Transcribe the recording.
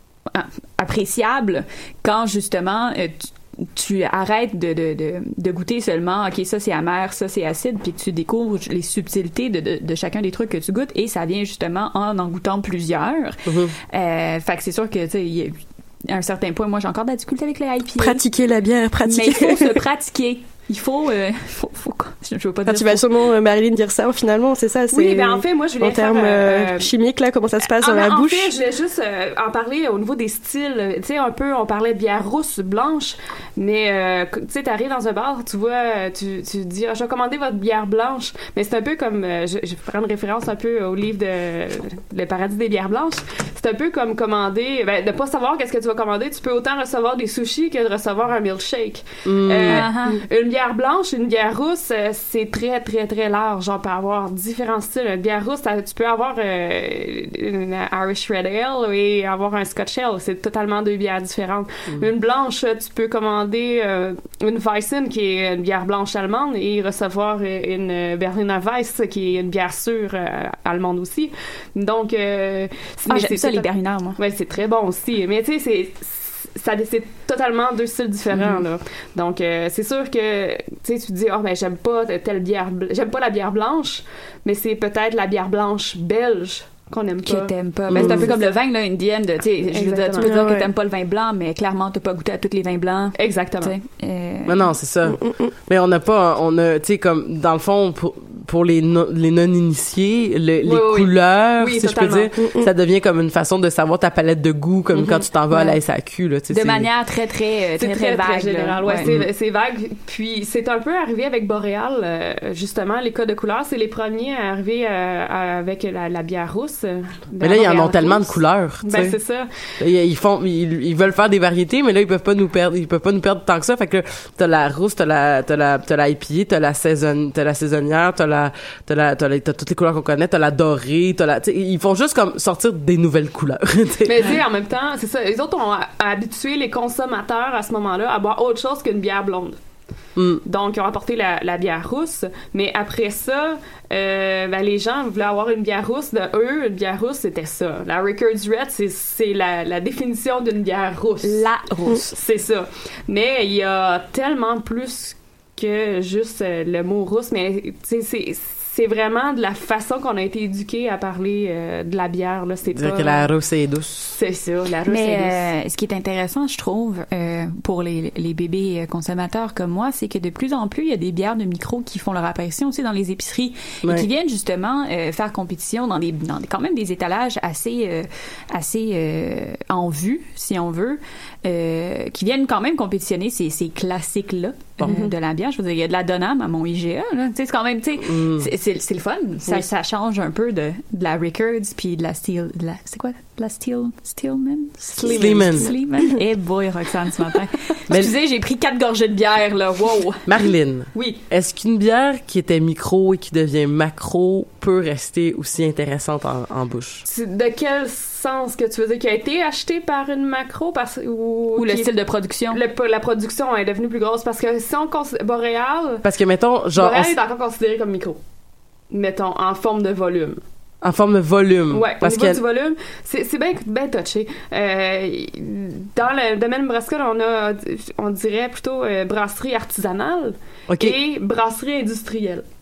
appréciable quand justement euh, tu, tu arrêtes de, de, de, de goûter seulement ok ça c'est amer ça c'est acide puis que tu découvres les subtilités de, chacun des trucs que tu goûtes et ça vient justement en en goûtant plusieurs. Euh, fait que c'est sûr que tu sais il y a- à un certain point moi j'ai encore de la difficulté avec les IPA. Pratiquer la bière, pratiquer. mais il faut se pratiquer il faut, euh, faut, faut je, je veux pas Quand dire tu vas faut- sûrement euh, Marilyn dire ça, finalement, c'est ça. c'est- Oui, ben en fait, moi, je voulais en termes euh, euh, chimiques là, comment ça se passe Ah, dans la en bouche? fait, je voulais juste euh, en parler au niveau des styles. Tu sais, un peu, on parlait de bière rousse, blanche, mais euh, tu sais, t'arrives dans un bar, tu vois, tu, tu dis, ah, je vais commander votre bière blanche, mais c'est un peu comme, euh, je, je vais prendre référence un peu au livre de Le paradis des bières blanches. C'est un peu comme commander, ben, de pas savoir qu'est-ce que tu vas commander. Tu peux autant recevoir des sushis que de recevoir un milkshake. Mm. Euh, Ah, une bière blanche, une bière rousse, euh, c'est très, très, très large. On peut avoir différents styles. Une bière rousse, tu peux avoir euh, une Irish Red Ale et avoir un Scotch Ale. C'est totalement deux bières différentes. Une blanche, euh, tu peux commander euh, une Weissen, qui est une bière blanche allemande, et recevoir une Berliner Weiss, qui est une bière sûre euh, allemande aussi. Donc, Ah, j'aime ça les Berliner moi Ouais, c'est très bon aussi. Mais tu sais, c'est ça c'est totalement deux styles différents Mhm. là. Donc euh, c'est sûr que tu sais tu te dis oh ben j'aime pas telle bière j'aime pas la bière blanche, mais c'est peut-être la bière blanche belge qu'on aime que pas. t'aimes pas. Mais c'est un peu comme le vin, là, indienne. de- Tu sais, je veux dire, tu peux dire Ouais. que t'aimes pas le vin blanc, mais clairement, t'as pas goûté à tous les vins blancs. Exactement. Euh, Mais non, c'est ça. Mais on n'a pas, on a, tu sais, comme, dans le fond, pour, pour les, les non-initiés, le- les couleurs, Oui, si je peux dire, ça devient comme une façon de savoir ta palette de goût, comme quand tu t'en vas à la. SAQ, là, tu sais. de manière très, très, euh, très, très, très, très vague. Ouais. c'est- vague. Puis c'est un peu arrivé avec Boréal, euh, justement, les codes de couleurs. C'est les premiers à arriver avec la, la bière rousse. Euh, Mais là, ils en Boréal ont tellement de couleurs, Ben c'est ça. Ils, font, ils, ils veulent faire des variétés, mais là, ils peuvent pas nous perdre, ils peuvent pas nous perdre tant que ça. Fait que t'as la rousse, t'as la, t'as la, t'as la IPA, t'as la saison, t'as la saisonnière, t'as la, t'as la, t'as la- t'as toutes les couleurs qu'on connaît, t'as la dorée, t'as la, ils font juste comme sortir des nouvelles couleurs. Mais tu en même temps, c'est ça. Les autres ont habitué les consommateurs à ce moment-là à boire autre chose qu'une bière blonde. Mm. Donc, ils ont apporté la, la bière rousse. Mais après ça, euh, ben, les gens voulaient avoir une bière rousse. De eux, une bière rousse, c'était ça. La Rickards Red, c'est- la, la définition d'une bière rousse. La rousse. C'est ça. Mais il y a tellement plus que juste euh, le mot rousse. Mais c'est c'est vraiment de la façon qu'on a été éduqué à parler euh, de la bière. Là. C'est Dire pas... que la rousse est douce. C'est ça, la rousse est douce. Mais euh, ce qui est intéressant, je trouve, euh, pour les, les bébés euh, consommateurs comme moi, c'est que de plus en plus, il y a des bières de micro qui font leur apparition aussi dans les épiceries Ouais. et qui viennent justement euh, faire compétition dans des, dans des- quand même des étalages assez, euh, assez euh, en vue, si on veut, euh, qui viennent quand même compétitionner ces, ces euh, de la bière. Je veux dire, il y a de la Donham à mon IGA. Tu sais, c'est quand même, tu sais, Mm. c'est- le fun. Ça, Oui. ça change un peu de, de la Rickards puis de la Steel. de la- C'est quoi? La Steel. Steelman? Sleeman. Sleeman. Eh boy, Roxane, ce matin. Mais- Excusez, j'ai pris quatre gorgées de bière, là. Wow. Marilyn, Oui. est-ce qu'une bière qui était micro et qui devient macro peut rester aussi intéressante en, en bouche? De quel sens que tu veux dire? Qui a été acheté par une macro parce ou, Ou le style de production. le- la production est devenue plus grosse parce que si on considère Boréal, Parce que, mettons, genre, Boréal est encore considéré comme micro. Mettons, en forme de volume. En forme de volume. Ouais, parce au niveau que, du volume, c'est bien bien touché. Euh, dans le domaine brassicole, on a, on dirait plutôt euh, brasserie artisanale et brasserie industrielle.